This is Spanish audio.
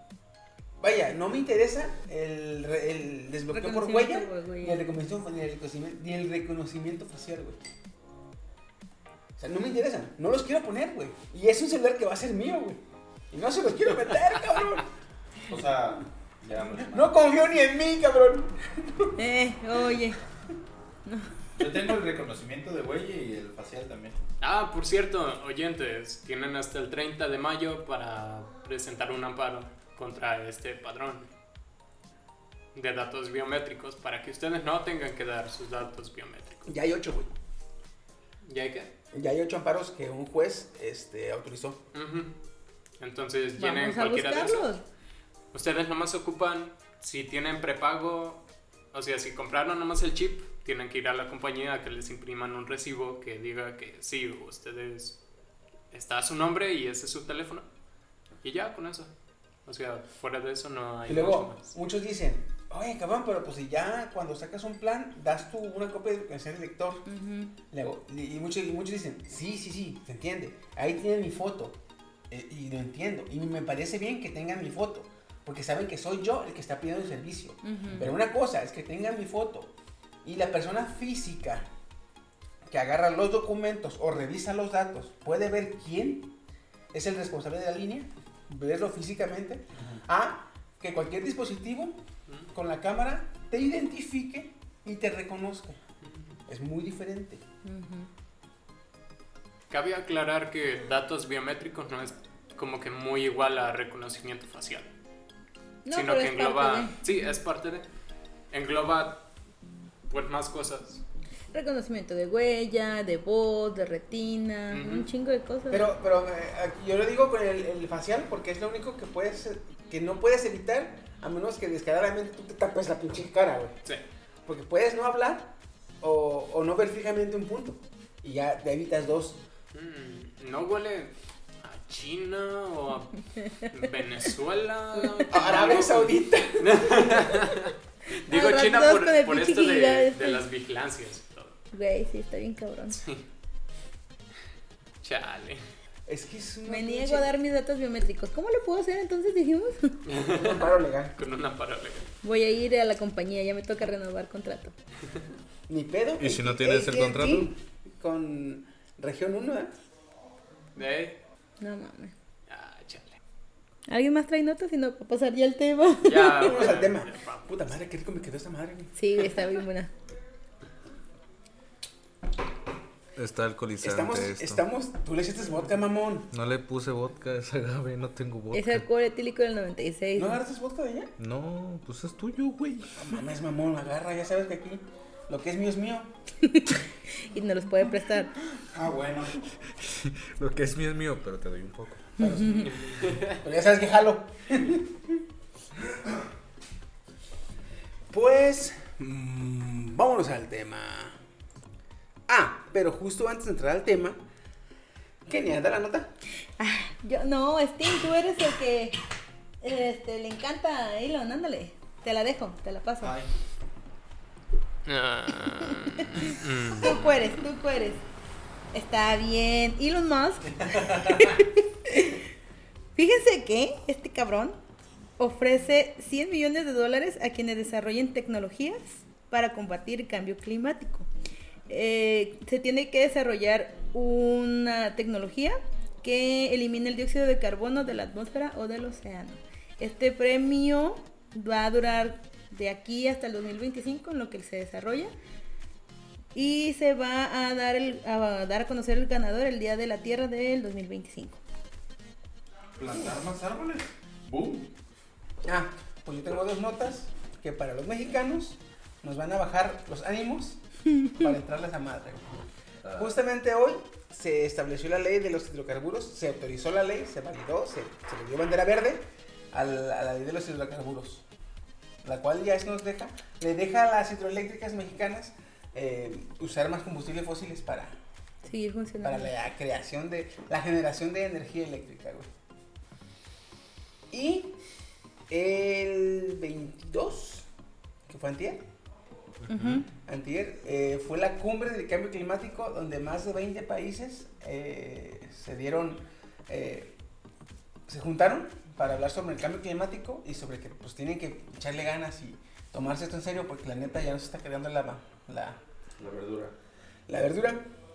vaya, no me interesa el, re- el desbloqueo por huella Reconocimiento por ni huella. el reconocimiento, ni el reconocimiento, ni el reconocimiento facial, güey. O sea, no me interesan, no los quiero poner, güey. Y es un celular que va a ser mío, güey. Y no se los quiero meter, cabrón. O sea, ya me- No confío ni en mí, cabrón. Eh, oye. Yo tengo el reconocimiento de huella y el facial también. Ah, por cierto, oyentes, tienen hasta el 30 de mayo para presentar un amparo contra este padrón de datos biométricos para que ustedes no tengan que dar sus datos biométricos. Ya hay ocho, güey. ¿Ya hay que? Ya hay ocho amparos que un juez este, autorizó. Ujú. Entonces llenen Vamos a cualquiera de esos. buscarlos. Ustedes nomás ocupan, si tienen prepago, o sea, si compraron nomás el chip, tienen que ir a la compañía a que les impriman un recibo que diga que sí, ustedes está su nombre y ese es su teléfono. Y ya con eso. O sea, fuera de eso no hay Y mucho luego, más. muchos dicen, oye, cabrón, pero pues si ya cuando sacas un plan, das tú una copia de credencial del lector. Luego, y, y muchos, y muchos dicen, sí, sí, sí, se entiende. Ahí tienen mi foto. Eh, y lo entiendo. Y me parece bien que tengan mi foto. Porque saben que soy yo el que está pidiendo el servicio. Pero una cosa es que tengan mi foto. Y la persona física que agarra los documentos o revisa los datos puede ver quién es el responsable de la línea, verlo físicamente, a que cualquier dispositivo con la cámara te identifique y te reconozca. Es muy diferente. Cabe aclarar que datos biométricos no es como que muy igual a reconocimiento facial. No, sino pero que es parte engloba... de- Sí, es parte de... Engloba pues más cosas. Reconocimiento de huella, de voz, de retina, Ujú. un chingo de cosas. Pero, pero eh, aquí yo lo digo con el, el facial porque es lo único que puedes, que no puedes evitar a menos que descaradamente tú te tapes la pinche cara, güey. Sí. Porque puedes no hablar o, o no ver fijamente un punto y ya te evitas dos. Mm, ¿No huele a China o a Venezuela? Arabia Saudita. Digo Al China rato con por, el por pinche este. esto de, gigante. de las vigilancias. y todo. Güey, sí, está bien cabrón. Chale. Es que es una Me pinche- niego a dar mis datos biométricos. ¿Cómo lo puedo hacer entonces, dijimos? un amparo legal. Con una parábola. Voy a ir a la compañía, ya me toca renovar contrato. Ni pedo. ¿Y si no tienes el AT&T contrato? Con región 1, ¿eh? ¿Eh? No mames. Ah, chale. ¿Alguien más trae notas? Si no, para pasar ya al tema. Ya. Vamos al tema. vamos. Puta madre, qué rico me quedó esta madre, güey. Sí, güey, está bien buena. Está alcoholizante Estamos, esto. estamos, tú le hiciste vodka, mamón. No le puse vodka a esa agave, no tengo vodka. Es alcohol etílico del 96. ¿No agarraste vodka de ella? No, pues es tuyo, güey. No mames, mamón, agarra, ya sabes que aquí lo que es mío es mío. Y nos los puede prestar. Ah, bueno. Lo que es mío es mío, pero te doy un poco. Pero ya sabes que jalo. pues, mm, vámonos al tema. Ah, pero justo antes de entrar al tema, genial, da la nota. Yo, no, Steam, tú eres el que este, le encanta a Elon, ándale. Te la dejo, te la paso. Ay, Tú cueres, tú cueres. Está bien. Elon Musk. Fíjense que este cabrón ofrece 100 millones de dólares a quienes desarrollen tecnologías para combatir el cambio climático. Eh, se tiene que desarrollar una tecnología que elimine el dióxido de carbono de la atmósfera o del océano. Este premio va a durar de aquí hasta el 2025 en lo que se desarrolla. Y se va a dar, el- a dar a conocer el ganador el Día de la Tierra del 2025. plantar más árboles. Boom. Ah, pues yo tengo dos notas que para los mexicanos nos van a bajar los ánimos para entrarles a madre. Justamente hoy se estableció la ley de los hidrocarburos, se autorizó la ley, se validó, se, se le dio bandera verde al- a la ley de los hidrocarburos, la cual ya eso nos deja, le deja a las hidroeléctricas mexicanas eh, usar más combustibles fósiles para, Seguir para funcionando. la creación de, la generación de energía eléctrica, güey. Y el 22, que fue antier, antier eh, fue la cumbre del cambio climático donde más de 20 países eh, se dieron, eh, se juntaron para hablar sobre el cambio climático y sobre que pues tienen que echarle ganas y tomarse esto en serio porque la neta ya nos está creando la, la, La verdura. la verdura.